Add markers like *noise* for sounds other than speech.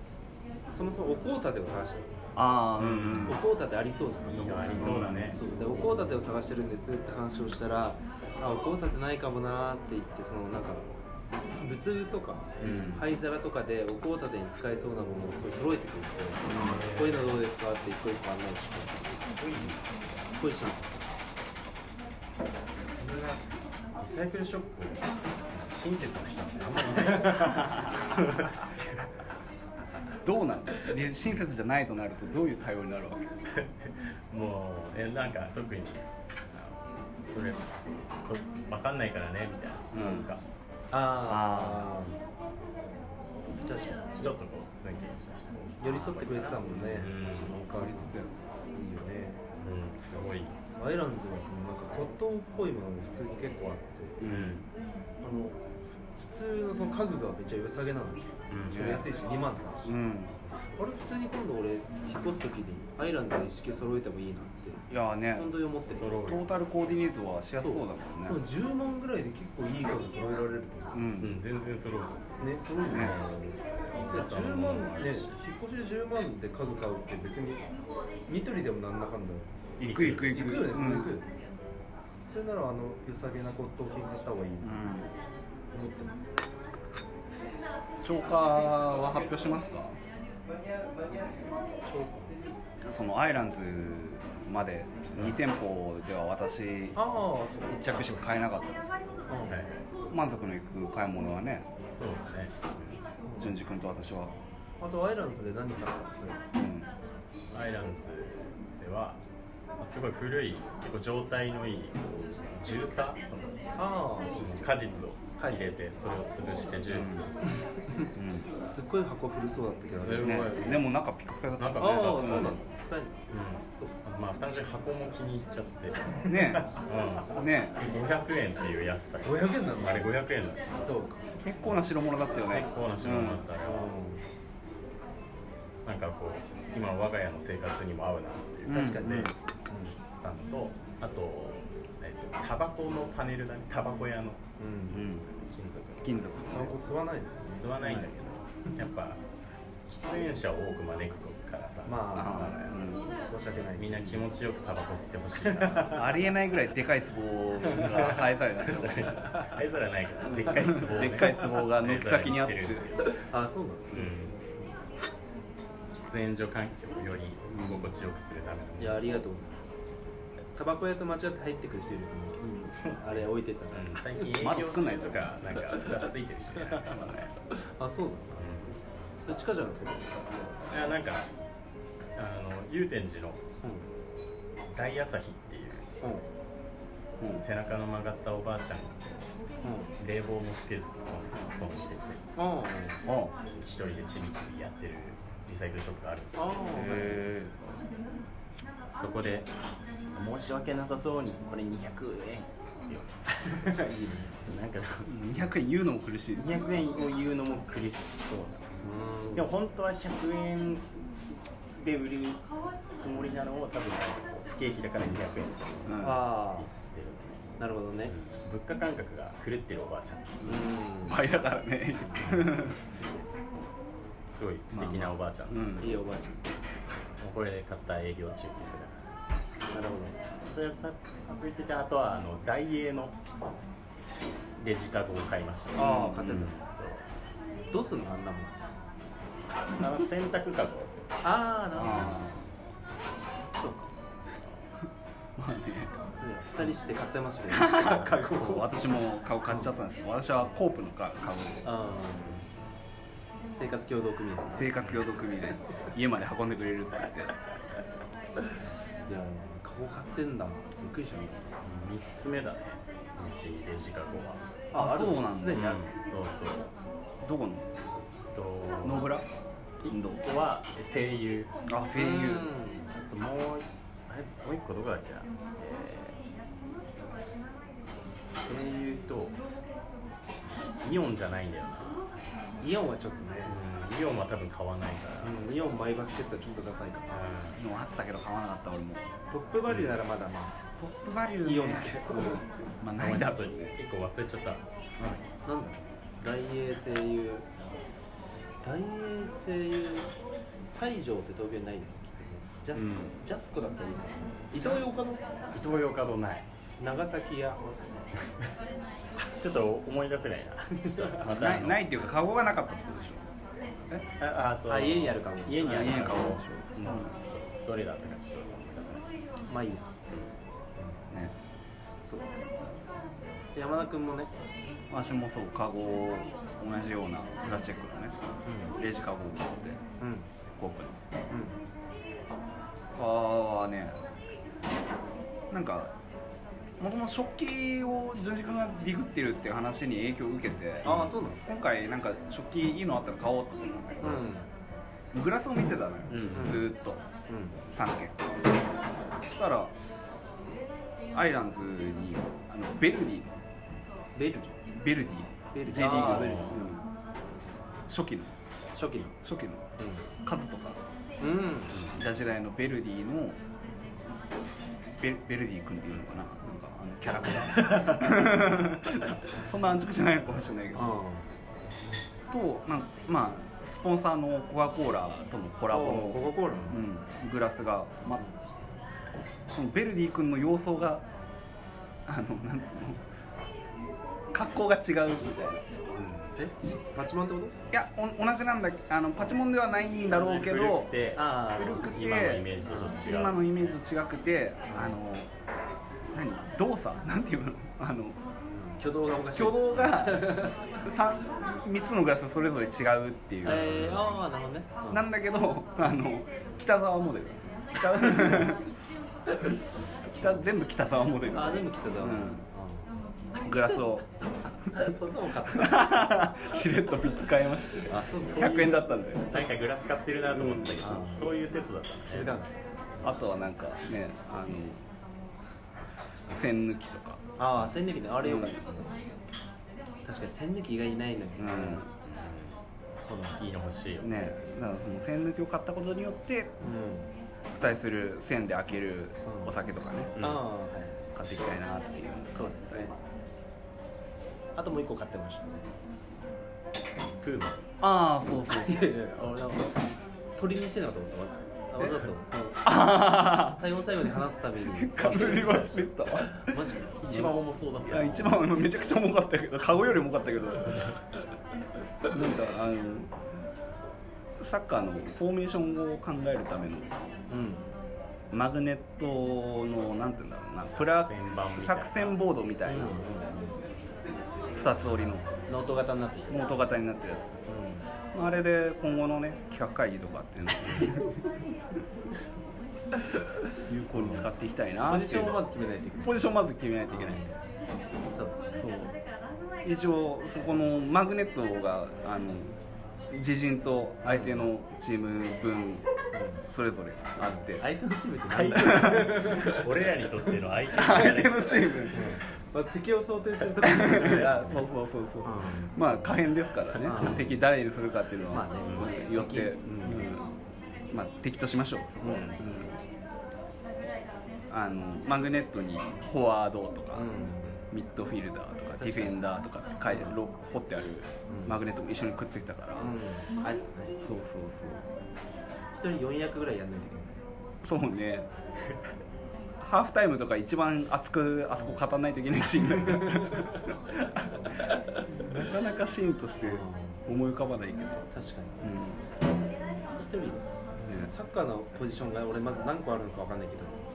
そもそもおこうたてを探してああうんおこうたてありそうじゃんいいこのありそうだねそうでおこうたてを探してるんですって話をしたら「あおこうたてないかもな」って言ってそのなんか仏具とか、うん灰皿とかでおこうたてに使えそうなものをそう揃えてくれて「こういうのどうですか?」って一個一個案内してこいいしたんですよそんなリサイクルショップを知親切な人ってあんまりいないですどうなので親切じゃないとなるとどういう対応になるわけもうえなんか特にあそれこわかんないからねみたいな,、うんなんかああ確かちょっとこうツンケンした人に寄り添ってくれてたもんねうんおかわりつついいよねうんすごいアイランズはそのなんか骨董っぽいものも普通に結構あってうんうんあの普通のその家具がめっちゃ良さげなの安いし2万とかだしうんあれ普通に今度俺引っ越す時にアイランズの一式揃えてもいいなっていやーね本当に思ってる揃トうータルコーディネートはしやすそうだもでんもね10万ぐらいで結構いい家具揃えられると思ううんん全然揃うと思ううねそうねです10万ね引っ越しで10万で家具買うって別にニトリでもなんだかんだ行く行く行行くくよねうそんうれ行んくよねそれならあの良さげな骨董品買った方がいいなと思ってます超過は発表しますかそのアイランズまで2店舗では私一ああ着しか買えなかったんですけそうはいど満足のいく買い物はねそうだね淳二君と私は、あそうアイランズで何買ったのそれうん、アイランズではまあすごい古い結構状態のいいジューサーそのあ果実を入れてそれを潰してジュースを作るあすっごい箱古そうだったけどすごいねね、でもなんかピカピカだっなんあかあねなんかそうなんだ使えるうんまあ単純に箱も気に入っちゃってたねうねん500円っていう安さ500円なのあれ500円だっそうか結構な代物だったよたね結構な品物だったら、なんかこう今の我が家の生活にも合うなっていううん確かにうねんたのとあとえっとタバコのパネルだねタバコ屋のううんん、金属の金属タバコ吸わないの吸わないんだけどやっぱ喫煙者を多く招くからさ、まあああ申し訳ないみんな気持ちよくタバコ吸ってほしい *laughs* なありえないぐらいでかい壺が返されたんですよあいつらないからでっかい壺をねでっかい壺が軒先にあって灰皿してるんですよあそうなのうん喫煙所環境をより居心地よくするためのいやありがとうございますタバコ屋と間違って入ってくる人いると思うあれ置いてたらうん最近営業中とかなんか蓋ついてるしねなんかねあそうなのそっちかじゃなくてうんいやなんかあの祐天寺のう大朝日っていうんうんうん背中の曲がったおばあちゃんが冷房もつけずこのこの季節うんあうん一人でちびちびやってるリサイクルショップがあるんですよあへそこで申し訳なさそうにこれ200円よなんかえ200円言うのも苦しい200円を言うのも苦しそううなんでも本当は100円で売るつもりなのを多分不景気だから200円ってうんあ言ってるあなるほどねちょっと物価感覚が狂ってるおばあちゃんう倍だからねすごい *laughs* 素敵なおばあちゃん、うもうんんいいおばあちこれで買った営業中っていうかゃんなるほどそれさ言っててあとはあのダイエーのデジカゴを買いましたああ買ってたねそうどうすんのあんなもんあの洗濯カゴああなるほあどそうかあまあね二人して買ってまし *laughs* たけどカゴ私も顔買っちゃったんですけど私はコープのカカゴでああ生活協同組合生活協同組合家まで運んでくれるって言っていやカゴ買ってんだびっくりしたね3つ目だねうちレジカゴはあるそうなんだすでにあるそうそうどこのえっとノーブラ一個は声優あ声優あともうあれもう一個どこだっけな、えー、声優とイオンじゃないんだよな、うんイオンはちょっとねイオンは多分買わないから、うんイオンマイバスケットはちょっとダサいかなうのあったけど買わなかった俺もトップバリューならまだまトップバリューあねイオンだけどまあん、ないんちょだっとろ一うね個忘れちゃったなんだ大英声優大英声優西条って東京にないのジャスコ、うんジャスコだったらいいかな伊東洋華の伊東洋華堂ない長崎屋ちょっと思い出せないなちょっとまたないないいっていうかカゴがなかったってことでしああそうあ家にあるかも家にあるあ家にあるかかももうんちょっとどれだったかちょっと思い出せないまあいいやょねそう山田君もね、私もそうカゴ同じようなプラスチックのねレジカゴを買ってうんうん、コープのあはねなんかもともと食器を純次君がディグってるっていう話に影響を受けてああそうな今回なんか食器いいのあったら買おうと思ったんだけどの、うんグラスを見てたのよ、うずんーっとうん3軒そしたらアイランズにあのベルディのベルベルデベルィディ J リーあーグベの、ルうディん初期の初期の初期の数とかうん、うん、ジャジライのベルディのベベルディ君っていうのかななんかあのキャラクター *laughs* そんな安直じゃないのかもしれないけどとなんかまあスポンサーのコカ・コーラとのコラボのコカ・コーラのうん、グラスが、ま、そのベルディ君の様相があのなんつうの格好が違うみたいですいえパチモンってことやお同じなんだあのパチモンではないんだろうけ古どくてあ古くて今のイメージとちょっと違う今のイメージと違くてあの何動作なんていうのあの挙動がおかしい挙動が 3, 3つのグラスそれぞれ違うっていう、えー、ああなるほどねなうんだけどあの北沢モデル北 *laughs* 北全部北沢モデルんあー全部来ただ、ううんん、グラス *laughs* をそんなもん買っしれっとピッツ買いましてたあそうそう100円だったんでなんかグラス買ってるなと思ってたけどうんそういうセットだったんです気づねかないあとはなんかねあの栓抜きとかああ栓抜きねあれよかった、確かに栓抜きがいないのに、うんそうだいいの欲しいよねだからその栓抜きを買ったことによってう付帯する栓で開けるお酒とかねん、ああはい買っていきたいなっていうそうですねあともう一個買ってましたねプーマああそうそうい *laughs* やいや俺なんか鳥にしてなかと思ったわわざとその最後の最後に話すた *laughs* めにかすり忘れたわマジか一番重そうだっいたや一番あのめちゃくちゃ重かったけどカゴより重かったけどなんかあのサッカーのフォーメーションを考えるためのうんマグネットのなんて言うんだろうなプラ作戦盤みたいな作戦ボードみたいな2つ折りのノート型になってるノート型になってるやつあれで今後のね企画会議とかっていうのを有効に使っていきたいなポっジてシいョうンをまず決めないといけないポジションをまず決めないといけないそうそう一応そこのマグネットがあの自陣と相手のチーム分それぞれあって相手のチームって何相だ *laughs* 手俺らにとっての相手相手のチームまあ敵を想定するときにじゃないい *laughs* やそうそうそうそう、まあ可変ですからねうん敵誰にするかっていうのはまあねよって、敵うんまあ敵としましょうそこは、うんうんあのマグネットにフォワードとか、うミッドフィルダーとかディかにフェンダーとかって書いてろ彫ってあるマグネットも一緒にくっついてたから、ん、うん、あれですねそう一人4役ぐらいやんないといけないそうそうそうね *laughs* ハーフタイムとか一番熱くあそこ語らないといけないシーンだからなかなかシーンとして思い浮かばないけど、確かうにんね一人サッカーのポジションが俺まず何個あるのかわかんないけど